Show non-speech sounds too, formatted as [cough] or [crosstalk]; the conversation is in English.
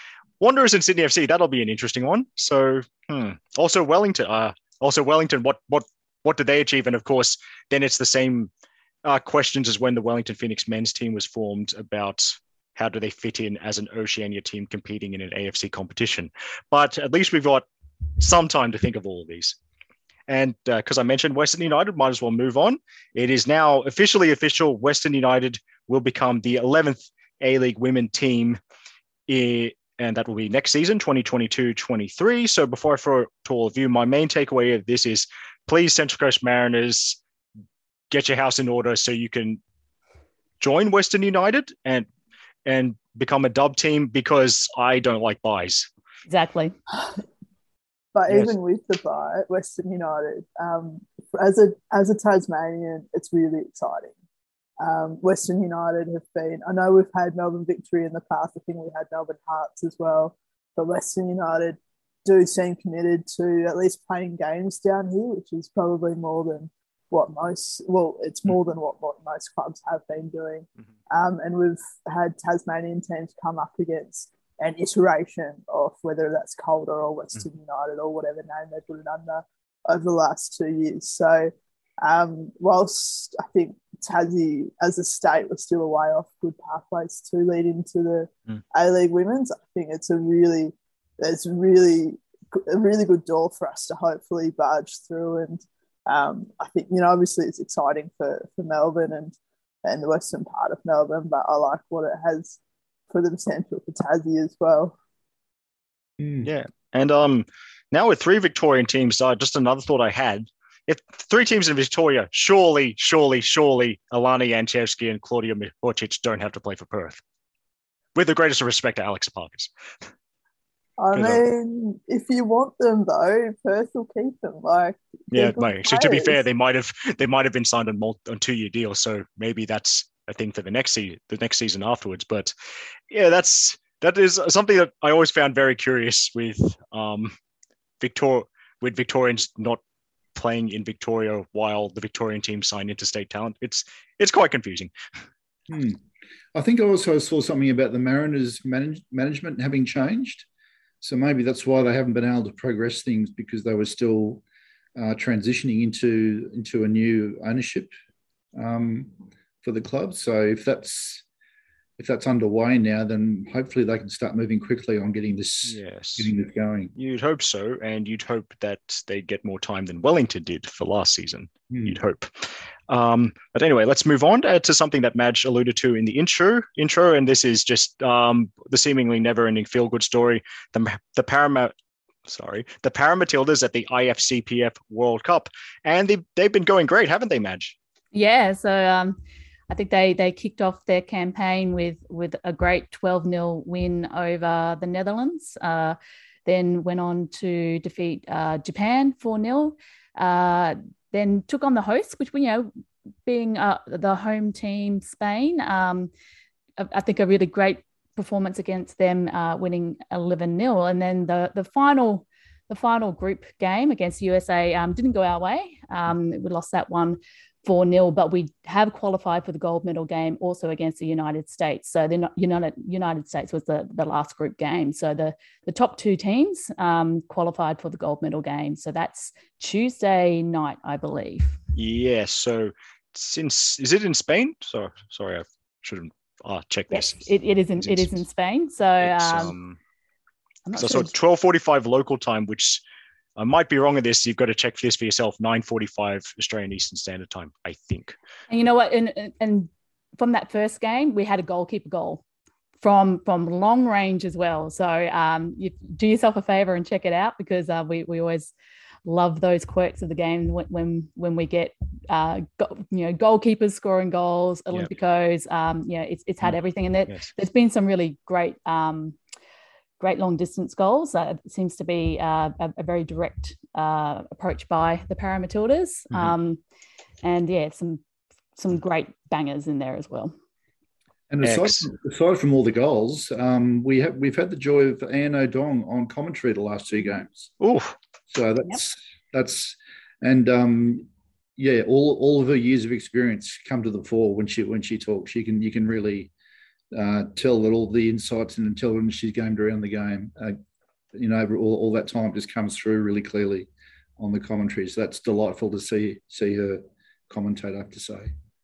Wanderers and Sydney FC. That'll be an interesting one. So hmm. also Wellington. Uh, also Wellington. What what what did they achieve? And of course, then it's the same uh, questions as when the Wellington Phoenix men's team was formed about how do they fit in as an Oceania team competing in an AFC competition? But at least we've got some time to think of all of these. And because uh, I mentioned Western United, might as well move on. It is now officially official. Western United will become the 11th A League women team, in, and that will be next season, 2022 23. So before I throw it to all of you, my main takeaway of this is please, Central Coast Mariners, get your house in order so you can join Western United and and become a dub team because I don't like byes. Exactly. [gasps] But yes. even with the bye, Western United, um, as a as a Tasmanian, it's really exciting. Um, Western United have been. I know we've had Melbourne Victory in the past. I think we had Melbourne Hearts as well. But Western United do seem committed to at least playing games down here, which is probably more than what most. Well, it's more than what, what most clubs have been doing. Mm-hmm. Um, and we've had Tasmanian teams come up against an iteration of whether that's Calder or Western mm. United or whatever name they put it under over the last two years. So, um, whilst I think Tassie as a state was still a way off good pathways to lead into the mm. A League Women's, I think it's a really, it's really a really good door for us to hopefully barge through. And um, I think, you know, obviously it's exciting for, for Melbourne and, and the western part of Melbourne, but I like what it has for the potential for Tassie as well. Mm. Yeah, and um, now with three Victorian teams, uh, just another thought I had. If three teams in Victoria, surely, surely, surely Alana Jancevski and Claudia Mihocic don't have to play for Perth. With the greatest respect to Alex Epakis. I mean, if you want them though, Perth will keep them. Like, yeah, mate. So to be fair, they might have they might have been signed on, multi, on two year deals, so maybe that's a thing for the next season, the next season afterwards. But yeah, that's that is something that I always found very curious with um, Victor with Victorians not playing in Victoria while the Victorian team signed interstate talent. It's it's quite confusing. Hmm. I think I also saw something about the Mariners manage, management having changed. So maybe that's why they haven't been able to progress things because they were still uh, transitioning into into a new ownership. Um, for the club. So if that's if that's underway now, then hopefully they can start moving quickly on getting this yes. getting this going. You'd hope so, and you'd hope that they get more time than Wellington did for last season. Mm. You'd hope. Um, but anyway, let's move on uh, to something that Madge alluded to in the intro. Intro, and this is just um, the seemingly never-ending feel-good story. The the Paramount sorry, the Paramatildas at the IFCPF World Cup. And they've, they've been going great, haven't they, Madge? Yeah. So um, I think they they kicked off their campaign with with a great 12 0 win over the Netherlands. Uh, then went on to defeat uh, Japan 4 0. Uh, then took on the hosts, which we you know being uh, the home team Spain. Um, I, I, think a really great performance against them, uh, winning 11 0. And then the the final the final group game against USA um, didn't go our way. Um, we lost that one 4 0, but we have qualified for the gold medal game also against the United States. So the United, United States was the, the last group game. So the, the top two teams um, qualified for the gold medal game. So that's Tuesday night, I believe. Yeah. So since is it in Spain? So sorry, I shouldn't uh, check yes, this. It, it is in it is in Spain. So um, um, so, sure. so twelve forty five local time, which I might be wrong in this. You've got to check this for yourself. 9:45 Australian Eastern Standard Time, I think. And you know what? And and from that first game, we had a goalkeeper goal from from long range as well. So um, you do yourself a favor and check it out because uh, we we always love those quirks of the game when when, when we get uh, go, you know goalkeepers scoring goals, Olympicos. Yep. Um, you know, it's it's had mm. everything, and there, yes. there's been some really great. Um, great long distance goals. Uh, it seems to be uh, a, a, very direct uh, approach by the Paramatildas. Mm-hmm. Um, and yeah, some some great bangers in there as well. And aside from, aside from all the goals, um, we have we've had the joy of Anne O'Dong on commentary the last two games. Oh, so that's yep. that's and um, yeah, all all of her years of experience come to the fore when she when she talks. You can you can really uh, tell that all the insights and intelligence she's gained around the game, uh, you know, all, all that time just comes through really clearly on the commentaries. That's delightful to see see her commentate. I have to say.